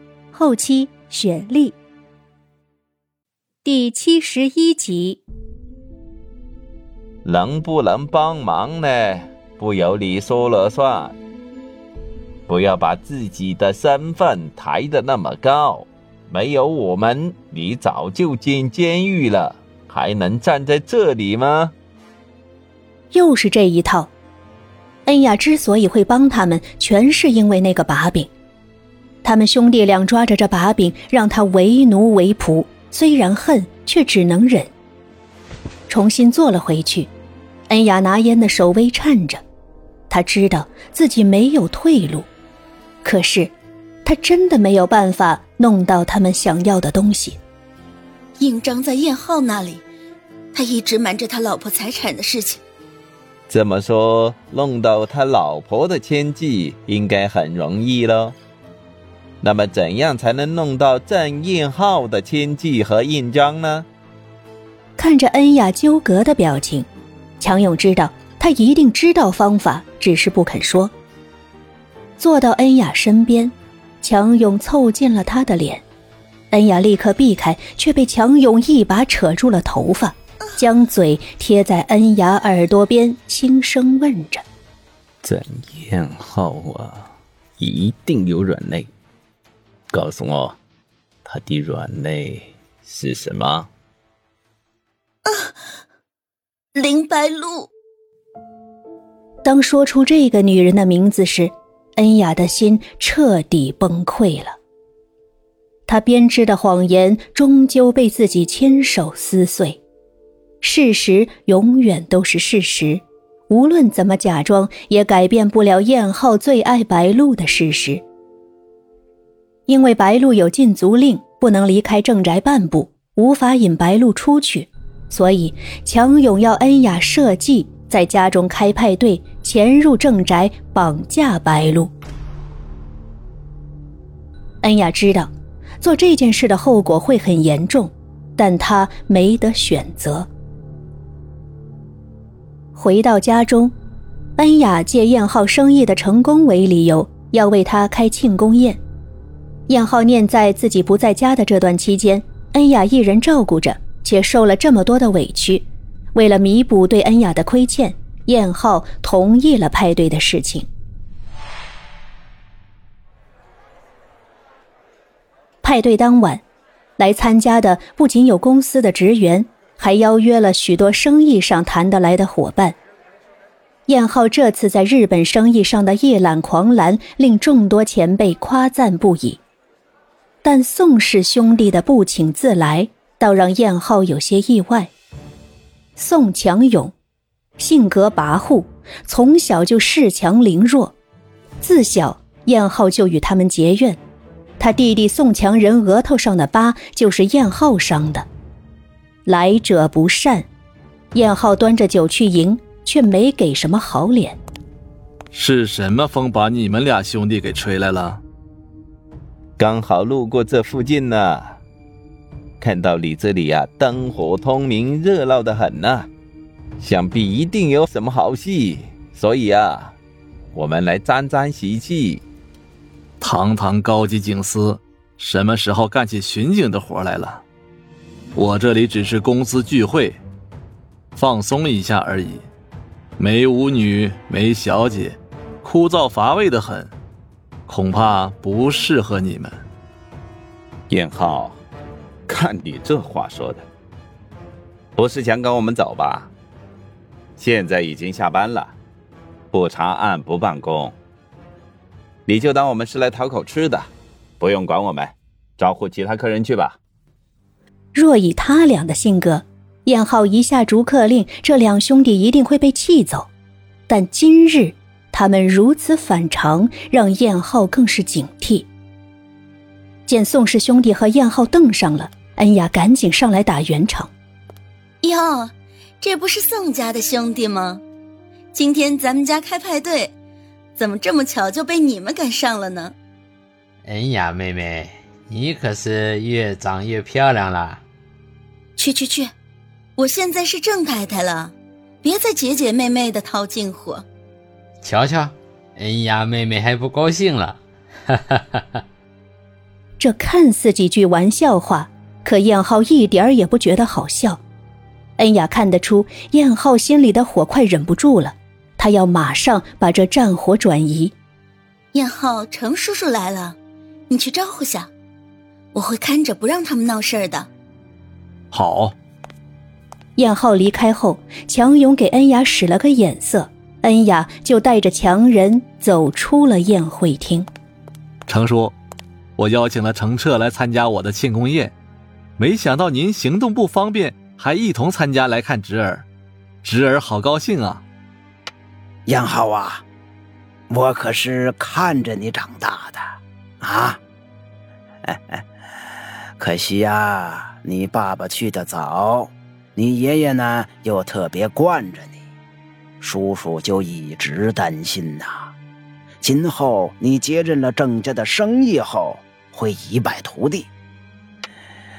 后期雪莉。第七十一集，能不能帮忙呢？不由你说了算。不要把自己的身份抬得那么高。没有我们，你早就进监狱了，还能站在这里吗？又是这一套。恩雅之所以会帮他们，全是因为那个把柄。他们兄弟俩抓着这把柄，让他为奴为仆，虽然恨，却只能忍。重新坐了回去，恩雅拿烟的手微颤着，他知道自己没有退路，可是。他真的没有办法弄到他们想要的东西。印章在燕浩那里，他一直瞒着他老婆财产的事情。这么说，弄到他老婆的签记应该很容易喽。那么，怎样才能弄到郑燕浩的签记和印章呢？看着恩雅纠葛的表情，强勇知道他一定知道方法，只是不肯说。坐到恩雅身边。强勇凑近了他的脸，恩雅立刻避开，却被强勇一把扯住了头发，将嘴贴在恩雅耳朵边，轻声问着：“怎样好啊，一定有软肋，告诉我，他的软肋是什么？”啊，林白露。当说出这个女人的名字时。恩雅的心彻底崩溃了。她编织的谎言终究被自己亲手撕碎。事实永远都是事实，无论怎么假装，也改变不了燕浩最爱白露的事实。因为白露有禁足令，不能离开正宅半步，无法引白露出去，所以强勇要恩雅设计。在家中开派对，潜入正宅绑架白露。恩雅知道做这件事的后果会很严重，但她没得选择。回到家中，恩雅借燕浩生意的成功为理由，要为他开庆功宴。燕浩念在自己不在家的这段期间，恩雅一人照顾着，且受了这么多的委屈。为了弥补对恩雅的亏欠，燕浩同意了派对的事情。派对当晚，来参加的不仅有公司的职员，还邀约了许多生意上谈得来的伙伴。燕浩这次在日本生意上的一览狂澜，令众多前辈夸赞不已。但宋氏兄弟的不请自来，倒让燕浩有些意外。宋强勇，性格跋扈，从小就恃强凌弱。自小，燕浩就与他们结怨。他弟弟宋强仁额头上的疤，就是燕浩伤的。来者不善，燕浩端着酒去迎，却没给什么好脸。是什么风把你们俩兄弟给吹来了？刚好路过这附近呢。看到你这里呀，灯火通明，热闹的很呐，想必一定有什么好戏，所以啊，我们来沾沾喜气。堂堂高级警司，什么时候干起巡警的活来了？我这里只是公司聚会，放松一下而已，没舞女，没小姐，枯燥乏味的很，恐怕不适合你们。燕浩。看你这话说的，不是想赶我们走吧？现在已经下班了，不查案不办公，你就当我们是来讨口吃的，不用管我们，招呼其他客人去吧。若以他俩的性格，燕浩一下逐客令，这两兄弟一定会被气走。但今日他们如此反常，让燕浩更是警惕。见宋氏兄弟和燕浩瞪上了。恩雅赶紧上来打圆场。哟，这不是宋家的兄弟吗？今天咱们家开派对，怎么这么巧就被你们赶上了呢？恩雅妹妹，你可是越长越漂亮了。去去去，我现在是郑太太了，别再姐姐妹妹的套近乎。瞧瞧，恩雅妹妹还不高兴了，哈哈哈哈。这看似几句玩笑话，可燕浩一点儿也不觉得好笑。恩雅看得出燕浩心里的火快忍不住了，他要马上把这战火转移。燕浩，程叔叔来了，你去招呼下，我会看着不让他们闹事儿的。好。燕浩离开后，强勇给恩雅使了个眼色，恩雅就带着强人走出了宴会厅。程叔，我邀请了程澈来参加我的庆功宴，没想到您行动不方便，还一同参加来看侄儿，侄儿好高兴啊！杨浩啊，我可是看着你长大的啊！可惜呀，你爸爸去的早，你爷爷呢又特别惯着你，叔叔就一直担心呐。今后你接任了郑家的生意后，会一败涂地。